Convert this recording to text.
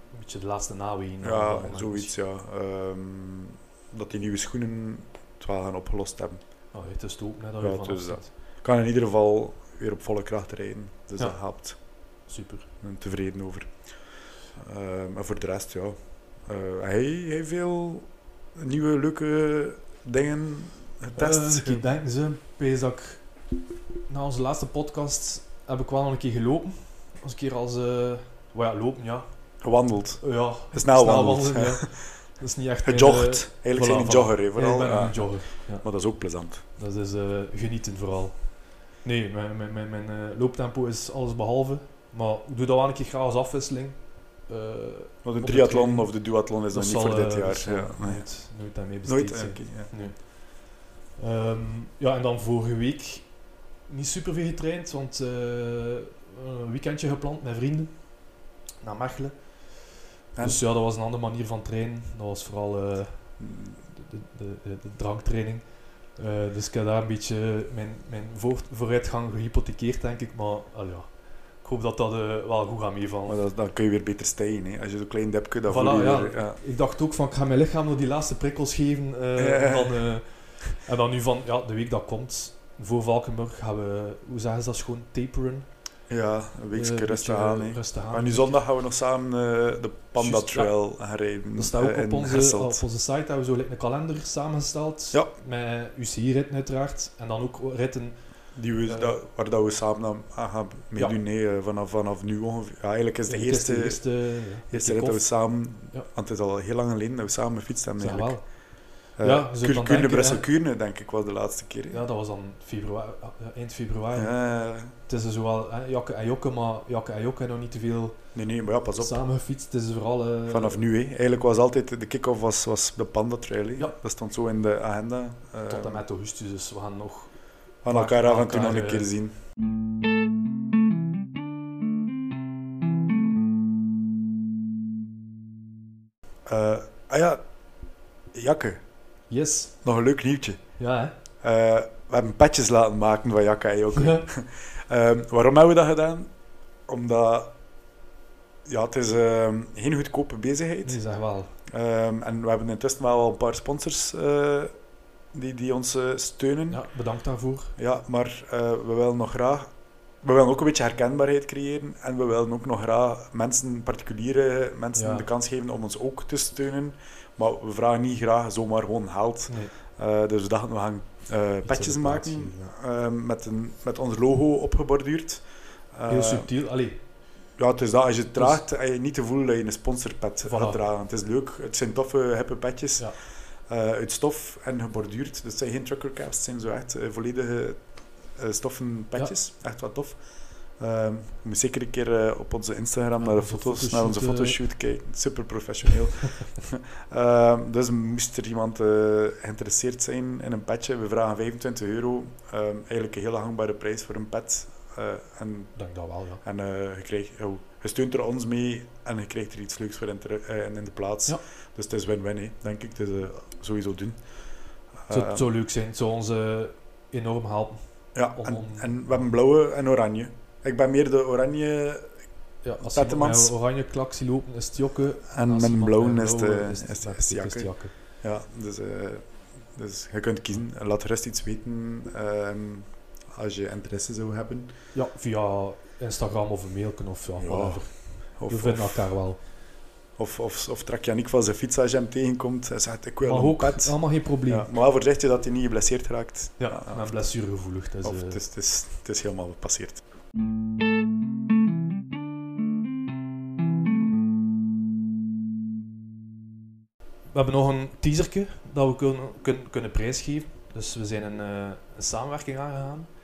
Een beetje de laatste naweeën. eh, Ja, op dat moment. zoiets, ja. Ehm, dat die nieuwe schoenen het wel gaan opgelost hebben. Oh, het is toch ook net dat Ja, je het vanaf is zit. Ik kan in ieder geval weer op volle kracht rijden. Dus Ja. dat helpt. Super. Ik ben tevreden over. Eh, maar voor de rest, ja. Eh, hij hij heeft veel nieuwe leuke dingen getest. Eh, ik denk ze, pees dat ik... Na onze laatste podcast heb ik wel nog een keer gelopen. Als een keer als... eh well, ja, lopen, ja. gewandeld. Eh, ja. Snel wandeld. wandelen, hè. ja. Dat is niet echt... mijn, eh, Gejogd. Eigenlijk zijn voilà, die voilà. jogger, hè, ja, ik vooral. ben Ja. een jogger. Ja. Maar dat is ook plezant. Dat is eh, genieten vooral. Nee, mijn, mijn, mijn, mijn eh, looptempo is alles behalve. Maar ik doe dat wel een keer graag als afwisseling. Eh, Want Op een de triathlon training. of de duathlon is dat nog niet zal, voor dit eh, jaar. dat zal Ja, nee. nooit, nooit aan mee besteed Nooit? eh. zijn. oké, ja. Nee. Ehm, ja, en dan vorige week niet super veel getraind, want eh, een weekendje gepland met vrienden naar Mechelen. En? Dus ja, dat was een andere manier van trainen. Dat was vooral eh, Mm. de, de, de, de- de dranktraining. Eh, dus ik heb daar een beetje mijn, mijn voor- vooruitgang gehypothekeerd, denk ik. Maar ah ja, ik hoop dat dat eh, wel goed gaat meevallen. Maar dat, dan kun je weer beter stijgen. Hè. Als je zo'n klein depje, dan Voilà, voel je ja. weer, ja. Ik dacht ook van, ik ga mijn lichaam nog die laatste prikkels geven. eh, Ja. en, dan, eh, en dan nu van, ja, de week dat komt, voor Valkenburg, gaan we, hoe zeggen ze dat, gewoon taperen. Ja, een weekje Eh, een rustig beetje, aan. eh, hè. Rustig aan. Maar nu zondag gaan we nog samen eh, de Panda Juist, ja. Trail gaan rijden. Dat staat ook eh, op in onze, Hasselt. op onze site, hebben we zo like, een kalender samengesteld. Ja. Met UCI-ritten uiteraard. En dan ook ritten, Die we, Eh, dat- waar dat we samen aan aan gaan ja. meedoen, hè, eh, vanaf, vanaf nu ongeveer. Ja, eigenlijk is de het eerste, eerste, eerste, rit dat ja, we kick-off. samen, Ja. want het is al heel lang geleden dat we samen gefietst hebben Zeg eigenlijk. wel. Eh, Ja, je zult Kuur- dan Kuurne, denken, Brussel, hè. Kuurne denk ik wel de laatste keer. Eh, hè. Ja, dat was dan februari, ja, eind februari. Ja, Het is dus zowel hè, jakke en jokke, maar jakke en jokke hebben nog niet te veel nee, nee, maar ja, pas op. samen gefietst. Het is vooral... eh, Vanaf nu, hè. Eigenlijk was altijd de kick-off was, was de Panda Trail. hè. Ja. Dat stond zo in de agenda. Eh, Tot en met augustus, dus we gaan nog... we gaan elkaar af en toe elkaar, nog een eh, keer zien. Eh, ah ja, Jakke. Yes. Nog een leuk nieuwtje. Ja, hè? Eh, we hebben petjes laten maken van Jacka en Jokke. Ja. Ehm, waarom hebben we dat gedaan? Omdat ja, het is ehm, geen goedkope bezigheid. Nee, zeg wel. Ehm, en we hebben intussen wel al een paar sponsors eh, die, die ons eh, steunen. Ja, Ja, bedankt daarvoor. maar eh, we willen nog graag. We willen ook een beetje herkenbaarheid creëren. En we willen ook nog graag mensen, particuliere mensen, Ja. de kans geven om ons ook te steunen. Maar we vragen niet graag zomaar gewoon geld. Nee. Eh, dus we dachten, we gaan eh, petjes adaptatie, maken. eh, met, een, met ons logo opgeborduurd. Eh, Heel subtiel. Allee, ja, het is dat. Als je het draagt, heb je niet te voelen dat je een sponsorpet Dus- Voilà. gaat dragen. Het is leuk. Het zijn toffe, hippe petjes. Ja. Eh, uit stof en geborduurd. Dus het zijn geen trucker caps. Het zijn zo echt eh, volledige eh, stoffen petjes. Echt wat tof. Ehm, je moet zeker een keer eh, op onze Instagram Ja, naar, de onze foto's, naar fotoshoot, onze eh. fotoshoot kijken. Super professioneel. Ehm, dus moest er iemand eh, geïnteresseerd zijn in een petje, we vragen 25 euro. Ehm, eigenlijk een hele gangbare prijs voor een pet. Eh, en dank dat wel, ja. en eh, je, krijgt, oh, je steunt er ons mee en je krijgt er iets leuks voor in, teru- eh, in de plaats. Ja. Dus het is win-win, hè, denk ik. Dus eh, sowieso doen. Het zou, Eh, het zou leuk zijn. Het zou ons eh, enorm helpen. ja, om- en, om- en we hebben blauwe en oranje. Ik ben meer de oranje Ja, Petemans. als iemand met een oranje klak ziet lopen, is het jokken. en met Als een iemand blauwe met is blauwe de, is het de, met- is de het jakke. jakken. Ja, dus, eh, dus je kunt kiezen. Laat de rest iets weten ehm, als je interesse zou hebben. Ja, via Instagram of een mail kunnen of ja, Ja, whatever. Of, We vinden of, elkaar wel. of, of, of trek Yannick van zijn fiets als je hem tegenkomt en zegt ik wil Maar een ook, pet. allemaal geen probleem. Ja, Ja, maar wel voorzichtig dat hij niet geblesseerd raakt. ik ben blessuregevoelig. Dus, Of eh, het is, het, is, het is helemaal gepasseerd. We hebben nog een teaserke dat we kunnen, kunnen, kunnen prijsgeven. Dus we zijn een, eh, een samenwerking aangegaan